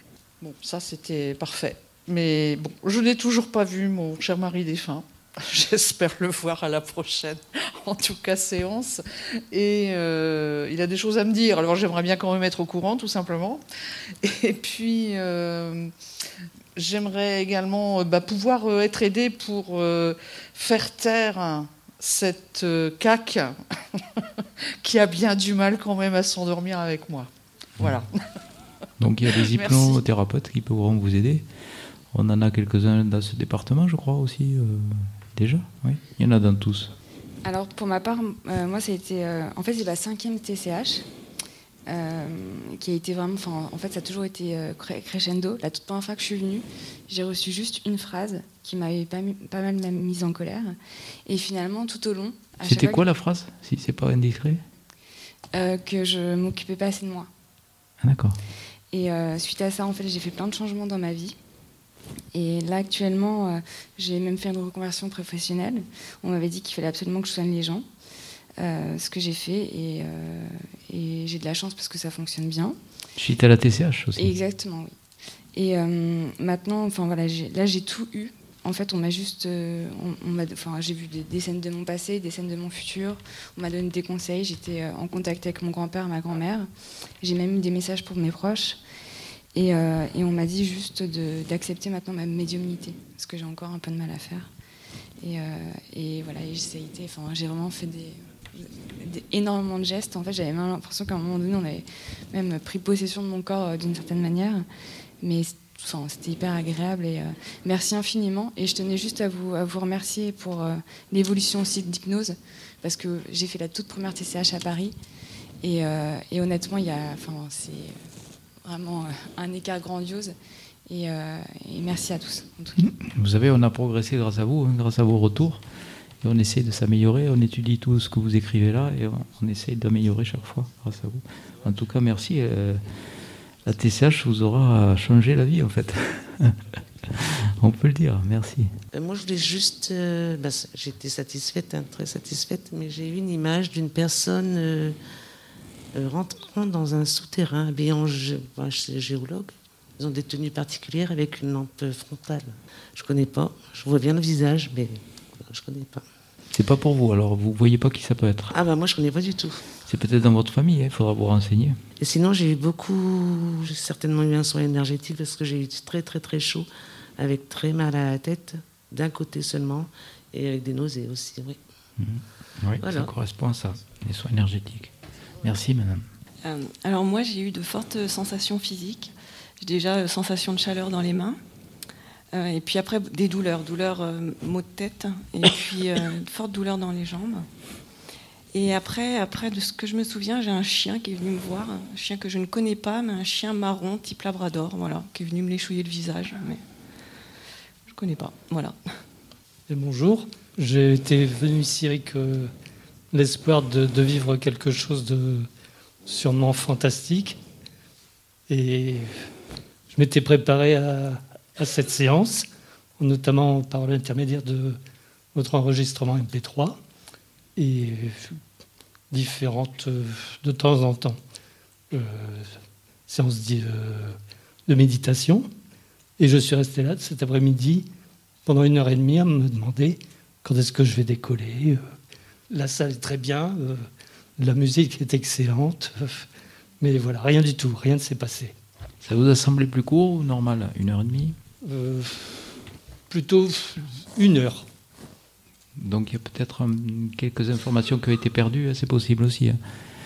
Bon, ça c'était parfait. Mais bon, je n'ai toujours pas vu mon cher mari défunt. J'espère le voir à la prochaine, en tout cas séance. Et euh, il a des choses à me dire. Alors j'aimerais bien quand même être au courant, tout simplement. Et puis euh, j'aimerais également bah, pouvoir être aidé pour faire taire cette caque qui a bien du mal quand même à s'endormir avec moi. Voilà. Donc il y a des hypnothérapeutes qui pourront vous aider. On en a quelques-uns dans ce département, je crois aussi, euh, déjà. Oui, il y en a dans tous. Alors pour ma part, euh, moi, euh, en fait, c'est la cinquième TCH. Qui a été vraiment, enfin, en fait, ça a toujours été crescendo. La toute première fois que je suis venue, j'ai reçu juste une phrase qui m'avait pas, pas, mal mise en colère. Et finalement, tout au long, c'était quoi la phrase, si c'est pas indiscret? Euh, Que je m'occupais pas assez de moi. Ah, d'accord. Et euh, suite à ça, en fait, j'ai fait plein de changements dans ma vie. Et là, actuellement, euh, j'ai même fait une reconversion professionnelle. On m'avait dit qu'il fallait absolument que je soigne les gens. Ce que j'ai fait et, et j'ai de la chance parce que ça fonctionne bien. Suite à la TCH aussi. Exactement, oui. Et maintenant, enfin voilà, là j'ai tout eu en fait, on m'a juste, euh, on, enfin, j'ai vu des, scènes de mon passé, des scènes de mon futur. On m'a donné des conseils. J'étais euh, en contact avec mon grand-père, ma grand-mère. J'ai même eu des messages pour mes proches. Et, euh, on m'a dit juste d'accepter maintenant ma médiumnité, parce que j'ai encore un peu de mal à faire. Et, voilà, j'ai vraiment fait des, énormément de gestes. En fait, j'avais même l'impression qu'à un moment donné, on avait même pris possession de mon corps d'une certaine manière. Mais c'était hyper agréable et euh, merci infiniment. Et je tenais juste à vous, à vous remercier pour euh, l'évolution aussi d'hypnose, parce que j'ai fait la toute première TCH à Paris. Et, euh, honnêtement, enfin, c'est vraiment un écart grandiose. Et, merci à tous. Vous savez, on a progressé grâce à vous, hein, grâce à vos retours. On essaie de s'améliorer, on étudie tout ce que vous écrivez là et on, essaie d'améliorer chaque fois grâce à vous. En tout cas, merci la TCH vous aura changé la vie en fait. On peut le dire, merci. Euh, moi, je voulais juste. Euh, bah, j'étais satisfaite, hein, très satisfaite, mais j'ai eu une image d'une personne euh, rentrant dans un souterrain, habillant bah, géologue. Ils ont des tenues particulières avec une lampe frontale. Je ne connais pas. Je vois bien le visage, mais je ne connais pas. C'est pas pour vous, alors vous voyez pas qui ça peut être Ah bah moi je connais pas du tout. C'est peut-être dans votre famille, il hein, faudra vous renseigner. Et sinon j'ai eu beaucoup, j'ai certainement eu un soin énergétique parce que j'ai eu très très très chaud, avec très mal à la tête, d'un côté seulement, et avec des nausées aussi, oui. Mhm. Oui, ça correspond à ça, les soins énergétiques. Merci madame. Euh, alors moi j'ai eu de fortes sensations physiques. J'ai déjà euh, sensation de chaleur dans les mains. Euh, et puis après, des douleurs, douleurs euh, maux de tête, et puis euh, de fortes douleurs dans les jambes. Et après, après, de ce que je me souviens, j'ai un chien qui est venu me voir, un chien que je ne connais pas, mais un chien marron type labrador, voilà, qui est venu me léchouiller le visage, mais je ne connais pas, voilà. Et bonjour, j'ai été venu ici avec l'espoir de, de, vivre quelque chose de sûrement fantastique, et je m'étais préparé à, à cette séance, notamment par l'intermédiaire de votre enregistrement MP3 et différentes de temps en temps euh, séances de, de méditation. Et je suis resté là cet après-midi pendant une heure et demie à me demander quand est-ce que je vais décoller. Euh, la salle est très bien, euh, la musique est excellente, mais voilà, rien du tout, rien ne s'est passé. Ça vous a semblé plus court ou normal Une heure et demie? Euh, plutôt une heure. Donc il y a peut-être hum, quelques informations qui ont été perdues, hein, c'est possible aussi. Hein.